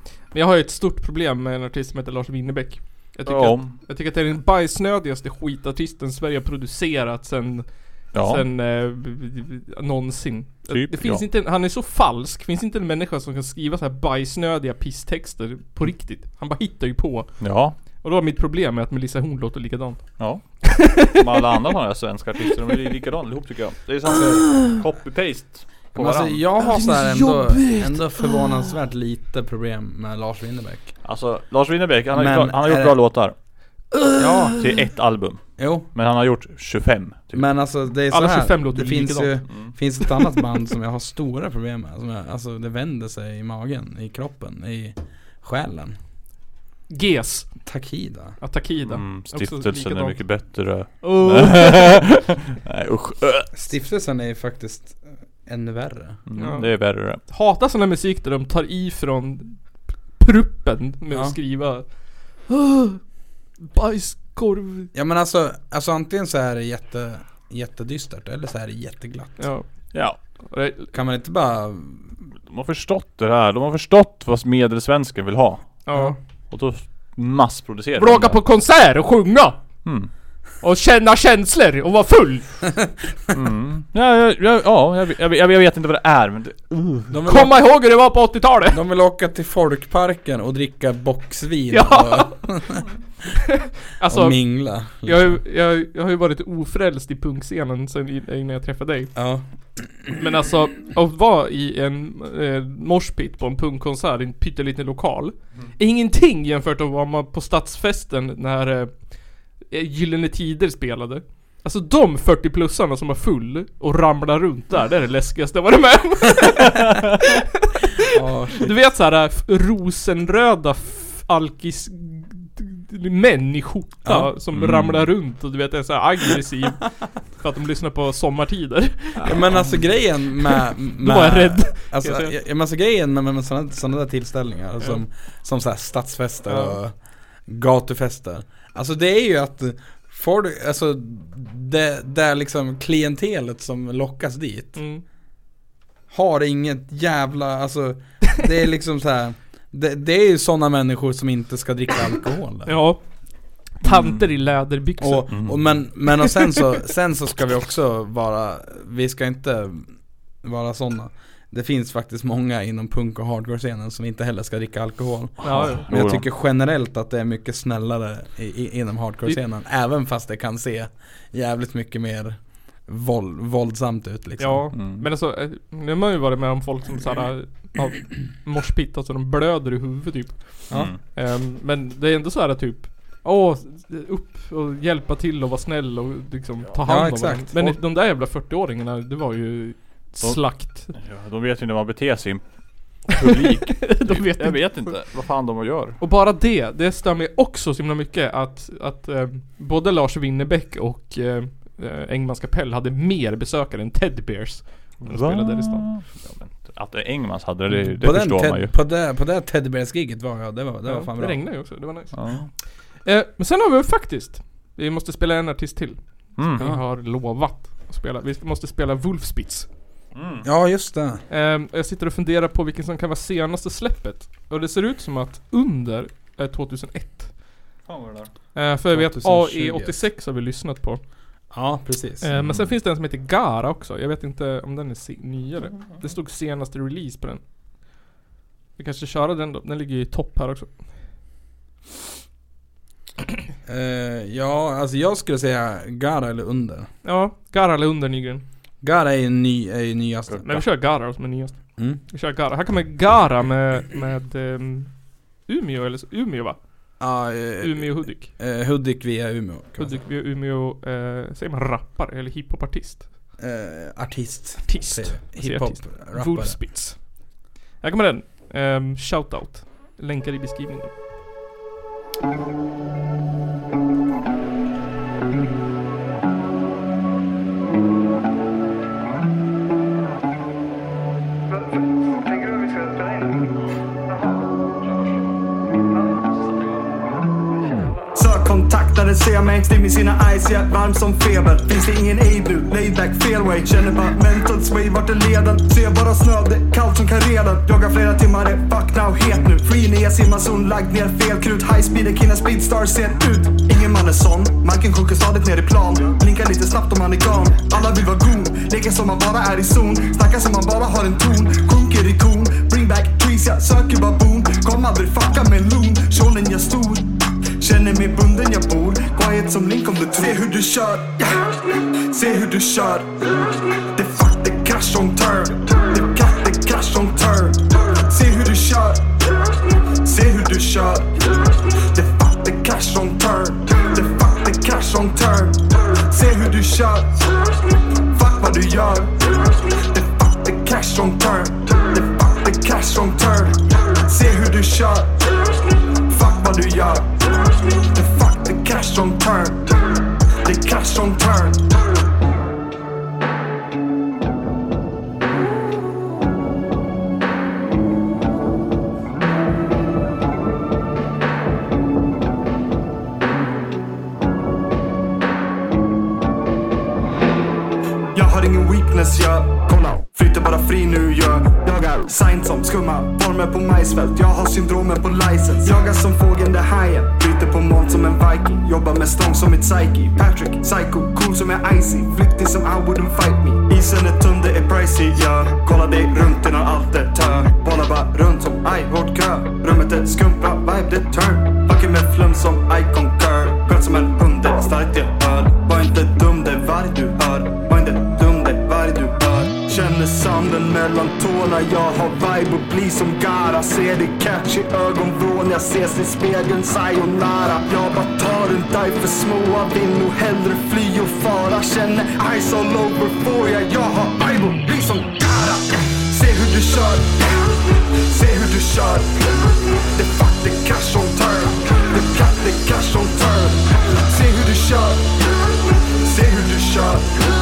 Men jag har ju ett stort problem med en artist som heter Lars Winnerbäck. Jag tycker, Ja. att, jag tycker att det är den bajsnödigaste skitartisten Sverige har producerat sen, Ja. sen eh, b- b- b- någonsin. Typ, det finns ja. inte, en- han är så falsk, finns inte en människa som kan skriva så här bajsnödiga pisstexter på Mm. riktigt. Han bara hittar ju på. Ja. Och då var mitt problem med att Melissa Horn låter likadant. Ja. Som alla andra sådana här svenska artister, de är ju likadana allihop tycker jag. Det är sånt copy-paste på Men alltså varandra. jag har så här Det är så ändå, jobbigt. ändå förvånansvärt lite problem med Lars Winnerbäck. Alltså Lars Winnerbäck, han har, Men gjort, bra- han har är gjort bra det- låtar. Ja, Till ett album. jo. Men han har gjort 25. Typ. Men alltså det är så Alla här, 25 låter det finns ju likadant. finns ett annat band som jag har stora problem med. Som jag, alltså det vänder sig i magen, i kroppen, i själen. GES, Takida. Atakida. Mm, Också stiftelsen är likadant. mycket bättre. Oh. Nej usch. Ö. Stiftelsen är ju faktiskt eh, ännu värre. Mm, Ja. Det är värre. Hatar sån här musik där de tar ifrån pruppen med Ja. att skriva "Ah, Bajskorv Ja men alltså, alltså antingen så är det jätte, jättedystert eller så är det jätteglatt. Ja, Ja. och det, Kan man inte bara... De har förstått det här. De har förstått vad medelsvensken vill ha. ja. Och då massproducerar de Vlogga det. på konsert och sjunga! Mm. Och känna känslor och vara full! Mm. Ja, ja, ja, ja jag, jag, jag, jag vet inte vad det är men det, uh. De vill, Komma ihåg hur det var på 80-talet! de vill åka till folkparken och dricka boxvin Ja. och, Alltså, och mingla. liksom. jag, har ju- jag, jag har ju varit ofrälst i punkscenen sen i- innan jag träffade dig. Ja. Men alltså, att vara i en eh, moshpit på en punkkonsert i en pytteliten lokal är ingenting jämfört med vad man på stadsfesten när eh, Gyllene Tider spelade. Alltså de 40-plussarna som var full och ramlar runt där, det är det läskigaste jag varit med om. Ja, shit. Du vet såhär f- rosenröda f- alkis män i skjorta Ja. som Mm. ramlar runt och du vet är såhär aggressiv för att de lyssnar på sommartider. Ja, men alltså grejen med... med var jag rädd. Alltså, Jag ser. ja, men alltså grejen med, med, med sådana, sådana där tillställningar som, som så här stadsfester Ja. och gatufester Alltså det är ju att Får du, alltså det, det liksom klientelet som lockas dit Har inget jävla, alltså det är liksom så här. Det, det är ju sådana människor som inte ska dricka alkohol där. Ja. Tanter i läderbyxor. Och, och men, men och sen så, sen så ska vi också vara, vi ska inte vara sådana det finns faktiskt många inom punk och hardcore-scenen som inte heller ska dricka alkohol. Ja, ja. Men Jo, jag ja. tycker generellt att det är mycket snällare i, i, inom hardcore-scenen. Även fast det kan se jävligt mycket mer våld, våldsamt ut liksom. Ja, men alltså eh, nu har man ju varit med om folk som såhär har morspitt, alltså de blöder i huvudet typ. Ja. Mm. Ehm, men det är ändå så här typ Åh, upp och hjälpa till och vara snäll och liksom ta hand Ja, om exakt. varandra. Men Och- de där jävla 40-åringarna, det var ju slakt. Ja, de vet ju när man beter sig i publik. de vet jag vet inte vad fan de gör. Och bara det, det stör mig också så himla mycket att, att eh, både Lars Winnerbäck och eh, eh, Engmans kapell hade mer besökare än Ted Bears. när De Va? spelade där i stan. Att det är Engmans hade det, det på, den förstår Ted- man ju. på det, på det Teddy Bears-giget var jag, det var, det Ja, var fan det bra. regnade ju också, det var nice. Ja. Eh, men sen har vi faktiskt, vi måste spela en artist till. Mm. Vi Ja. har lovat att spela, vi måste spela Wolfspitz. Ja just det. Ehm, jag sitter och funderar på vilken som kan vara senaste släppet. Och det ser ut som att under är 2001. Eh, för jag vet 2020. AE86 har vi lyssnat på. Ja precis. Eh, men sen finns det en som heter Gara också. Jag vet inte om den är se- nyare. Det stod senaste release på den. Vi kanske köra den då. Den ligger ju i topp här också. Eh, ja, alltså jag skulle säga Gara eller Under. Ja, Gara eller under Nygren. Gara är ju ny, är ju nyaste. Men vi kör Gara som är nyast. Mm. Vi kör Gara. Här kommer Gara med, med ehm, Umeå eller så. Umeå va? Ja, eh, Umeå Hudik. eh, Hudik via Umeå. kan man Hudik via Umeå, eh, säger man rappare eller hiphopartist? säga. Eh, artist. Artist. Säger Alltså, Hiphop, artist. rappare. Wolfspitz. Här kommer den. Ehm, shoutout. Länkar i beskrivningen. Sökkontaktade ser mig, stim i sina eyes, hjärt varm som feber. Finns det ingen A-du, layback, fairway. Känner bara mental sway, vart är leden? Ser bara snö, det är kallt som Karelen. Jagar flera timmar, är fuck now, het nu. Free ner, simmar zon, lagd ner, fel krut. High speed, är kinna speedstar, ser ut. Ingen man är sån, marken sjunker stadigt ner i plan. Blinkar lite snabbt om man är gone. Alla vill vara goon, leker som man bara är i zon. Snackar som man bara har en ton. Sjunker i kon, bring back trees, jag söker baboon. Kom aldrig fucka med loon, kjolen jag stor. Känner mig bunden jag bor Quiet som Link om du tror Se hur du kör Se hur du kör Det är fuck, det är crash on turn Det är katt, det är crash on turn Se hur du kör Se hur du kör Det är fuck, det är crash on turn Det är fuck, det är crash on turn Se hur du kör Fuck vad du gör Det är fuck, det är crash on turn Det är fuck, det är crash on turn Se hur du kör Fuck vad du gör Det är fuck, det är crash on turn Det är crash on turn Jag har ingen weakness, jag Kolla, flyter bara fri nu, jag Jagar sign som skumma former på majsfält Jag har syndromen på license Jagas som fågeln, det hajen Flyter på moln som en viking Jobbar med stång som mitt psyche Patrick, psycho, cool som jag icy Flyktig som I wouldn't fight me Isen är tunn, det är pricey, jag Kolla dig runt innan allt är tör Bollar bara runt som I, hård kö Rummet är skumt, bra vibe, det är turn Fucking med flum som I concur Sköt som en hund, det är starkt jag hör Var inte dum, det är varg du hör Var inte dum, det är varg du hör Känner sanden mellan tårna Jag har vibe och blir som Gara Ser det catch i ögonvrån Jag ses i spegeln, sayonara Jag bara tar en dive för småa Vill nog hellre fly och fara Känner ice all over får jag Jag har vibe och blir som Gara Se hur du kör Se hur du kör Det är fuck, det är cash on turn Det är katt, det är cash on turn Se hur du kör Se hur du kör